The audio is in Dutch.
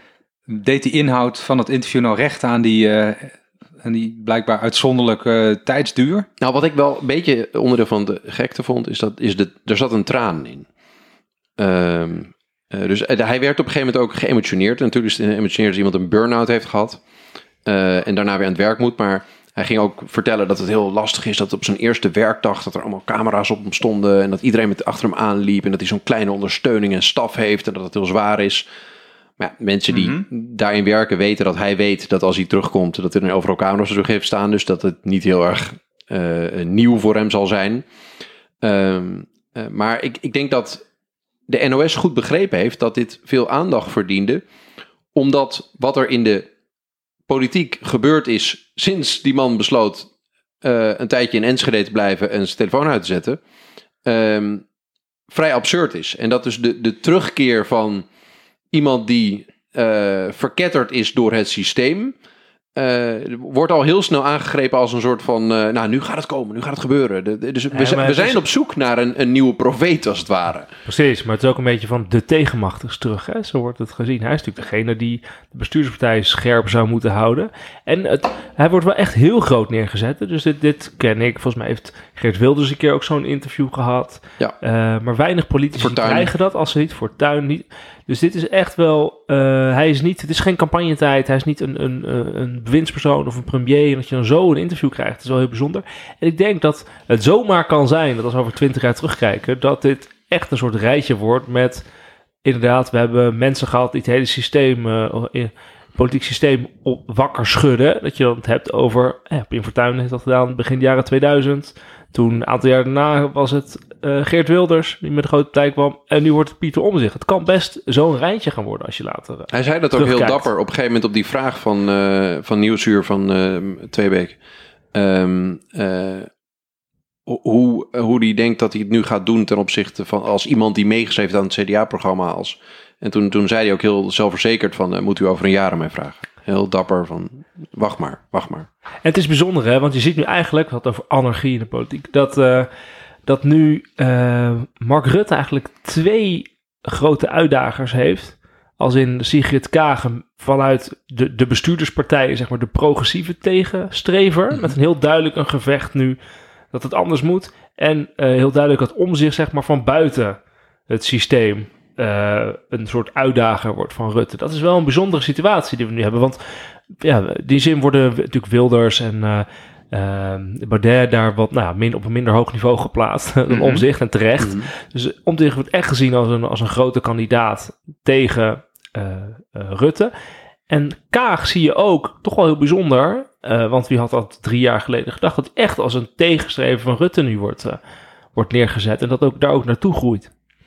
Deed die inhoud van het interview nou recht aan die, eh, aan die blijkbaar uitzonderlijke tijdsduur? Nou, wat ik wel een beetje onderdeel van de gekte vond, is dat is de, er zat een traan in. Ehm, eh, dus hij werd op een gegeven moment ook geëmotioneerd. Natuurlijk is het geëmotioneerd als iemand een burn-out heeft gehad eh, en daarna weer aan het werk moet. Maar hij ging ook vertellen dat het heel lastig is dat op zijn eerste werkdag dat er allemaal camera's op hem stonden en dat iedereen met achter hem aanliep en dat hij zo'n kleine ondersteuning en staf heeft en dat het heel zwaar is. Maar ja, mensen die Mhm. daarin werken weten dat hij weet dat als hij terugkomt, dat er overal camera's terug heeft staan. Dus dat het niet heel erg eh, nieuw voor hem zal zijn. Ehm, eh, maar ik, ik denk dat de NOS goed begrepen heeft dat dit veel aandacht verdiende. Omdat wat er in de politiek gebeurd is sinds die man besloot eh, een tijdje in Enschede te blijven en zijn telefoon uit te zetten. ehm, vrij absurd is. En dat dus de, de terugkeer van iemand die eh, verketterd is door het systeem. Eh, wordt al heel snel aangegrepen als een soort van, eh, nou nu gaat het komen, nu gaat het gebeuren. De- de- dus we, zijn- maar we het zijn is- op zoek naar een, een nieuwe profeet als het ware. Precies, maar het is ook een beetje van de tegenmacht is terug. Hè? Zo wordt het gezien. Hij is natuurlijk degene die de bestuurspartij scherp zou moeten houden. En het, hij wordt wel echt heel groot neergezet. Dus dit, dit ken ik. Volgens mij heeft Geert Wilders een keer ook zo'n interview gehad. Ja. Eh, maar weinig politici krijgen dat als ze niet Fortuyn niet. Dus dit is echt wel. eh, hij is niet. Het is geen campagnetijd. Hij is niet een, een, eh, een bewindspersoon of een premier. En dat je dan zo een interview krijgt, is wel heel bijzonder. En ik denk dat het zomaar kan zijn dat als we over twintig jaar terugkijken, dat dit echt een soort rijtje wordt met. Inderdaad, we hebben mensen gehad die het hele systeem. eh, politiek systeem op wakker schudden. Dat je dan het hebt over. Eh, Pim Fortuyn heeft dat gedaan begin jaren 2000. Toen, een aantal jaar daarna, was het eh, Geert Wilders die met de grote partij kwam. En nu wordt het Pieter Omzicht. Het kan best zo'n rijtje gaan worden als je later... eh, Hij zei dat ook heel dapper op een gegeven moment op die vraag van, eh van Nieuwsuur van eh Tweebeek. Ehm, eh, hoe, hoe hij denkt dat hij het nu gaat doen ten opzichte van als iemand die meegeschreven heeft aan het CDA-programma als. En toen, toen zei hij ook heel zelfverzekerd van, moet u over een jaar aan mij vragen. Heel dapper van, wacht maar, wacht maar. En het is bijzonder, hè? want je ziet nu eigenlijk, het over anarchie in de politiek, dat, dat nu eh, Mark Rutte eigenlijk twee grote uitdagers heeft. Als in Sigrid Kagen vanuit de, de bestuurderspartijen, zeg maar de progressieve tegenstrever. Met een heel duidelijk een gevecht nu dat het anders moet. En eh, heel duidelijk dat om zich, zeg maar, van buiten het systeem eh, een soort uitdager wordt van Rutte. Dat is wel een bijzondere situatie die we nu hebben. Want ja, in die zin worden natuurlijk Wilders en eh, Baudet daar wat nou, min, op een minder hoog niveau geplaatst dan Mhm. Omzicht en terecht. Dus Omzicht wordt echt gezien als een, als een grote kandidaat tegen eh, eh, Rutte. En Kaag zie je ook toch wel heel bijzonder, eh, want wie had dat drie jaar geleden gedacht, dat echt als een tegenstrever van Rutte nu wordt, wordt neergezet en dat ook daar ook naartoe groeit.